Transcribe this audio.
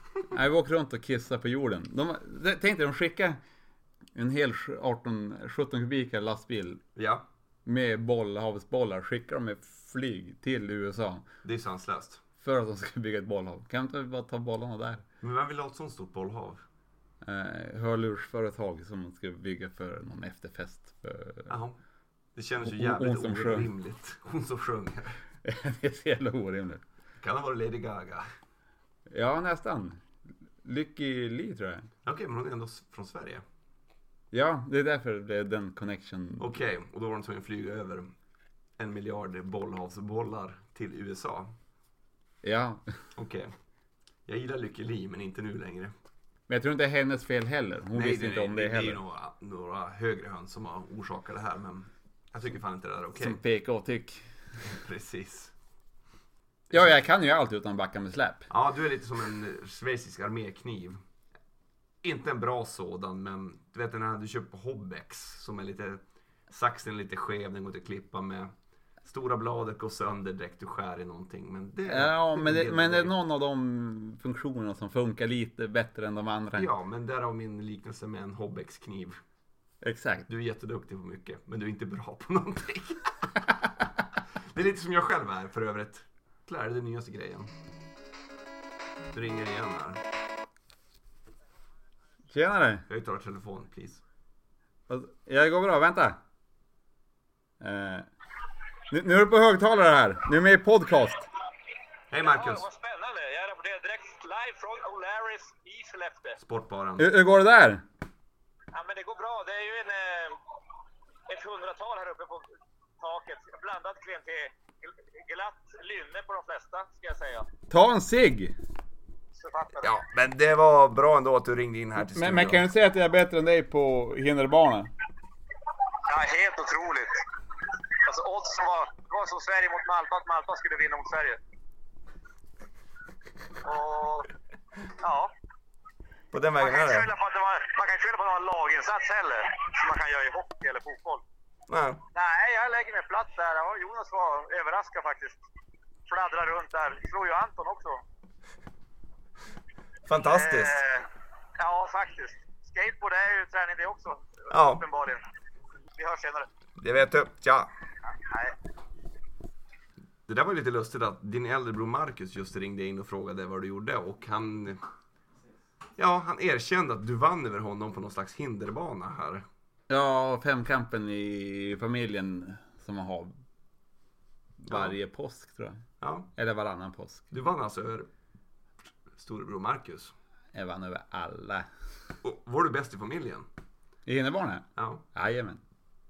Nej, vi åker runt och kissar på jorden. De, tänk dig, de skickar en hel 18-17 kubikare lastbil Ja, med bollhavsbollar, skickar dem med flyg till USA det är sanslöst. för att de ska bygga ett bollhav. Kan inte vi bara ta bollarna där? Men vem vill ha ett sånt stort bollhav? eh, hörlursföretag som man ska bygga för någon efterfest. För... Jaha. Det känns ju Hon- jävligt hon som sjöng. orimligt. Hon som sjunger. det är så jävla orimligt. Kan ha varit Lady Gaga. Ja, nästan. Lycky Li tror jag. Okej, men hon är ändå s- från Sverige. Ja, det är därför det är den connection. Okej, och då var de tvungna att flyga över en miljard bollhavsbollar till USA. Ja, Okej. Jag gillar Lykke Li, men inte nu längre. men jag tror inte det är hennes fel heller. Hon visste inte om det, Det är ju heller. några, några högre höns som har orsakat det här, men jag tycker fan inte det där är okej. Som PK-tyck. Precis. Ja, jag kan ju allt utan att backa med släp. Ja, du är lite som en eh, schweizisk armékniv. Inte en bra sådan, men du vet den här du köper på Hobbex som är lite saxen är lite skev, den går inte att klippa med. Stora bladet går sönder direkt du skär i någonting. Men det, Ja, men det, en men det är del- någon av de funktionerna som funkar lite bättre än de andra. Ja, men därav min liknelse med en Hobbex-kniv. Exakt. Du är jätteduktig på mycket, men du är inte bra på någonting. det är lite som jag själv är för övrigt. Klär är den nyaste grejen. Du ringer igen här. Tjenare! Jag tar telefon, please. Alltså, Ja, det går bra, vänta. Eh, nu, nu är du på högtalare här. Nu är du med i podcast. Hej Ja, Marcus! vad spännande. Jag rapporterar direkt live från O'Larrys i Skellefteå. Sportbaren. Hur, hur går det där? Ja, men det går bra. Det är ju en, eh, ett hundratal här uppe på taket. Blandat klientel. Gl- Glatt lynne på de flesta, ska jag säga. Ta en cigg! Författare. Ja, men det var bra ändå att du ringde in här till Men, studion. men kan du säga att jag är bättre än dig på hinderbanan? Ja, helt otroligt. Alltså oddsen var, det var som Sverige mot Malta, att Malta skulle vinna mot Sverige. Och, ja. På den Man vägen kan är inte det. skylla på att det var, man kan inte skylla på att det var en laginsats heller, som man kan göra i hockey eller fotboll. Nej. Nej, jag lägger mig platt där. Ja, Jonas var överraskad faktiskt. Fladdrar runt där. Slog ju Anton också. Fantastiskt. Eh, ja, faktiskt. Skateboard är ju träning det också. Ja. Uppenbarligen. Vi hörs senare. Det vet du. Tja. Nej. Det där var ju lite lustigt att din äldre bror Marcus just ringde in och frågade vad du gjorde och han... Ja, han erkände att du vann över honom på någon slags hinderbana här. Ja, femkampen i familjen som man har varje påsk tror jag. Ja, Eller varannan påsk. du vann alltså över storebror Marcus. Jag vann över alla. Och var du bäst i familjen? I hinderbana? Ja. Jajamän.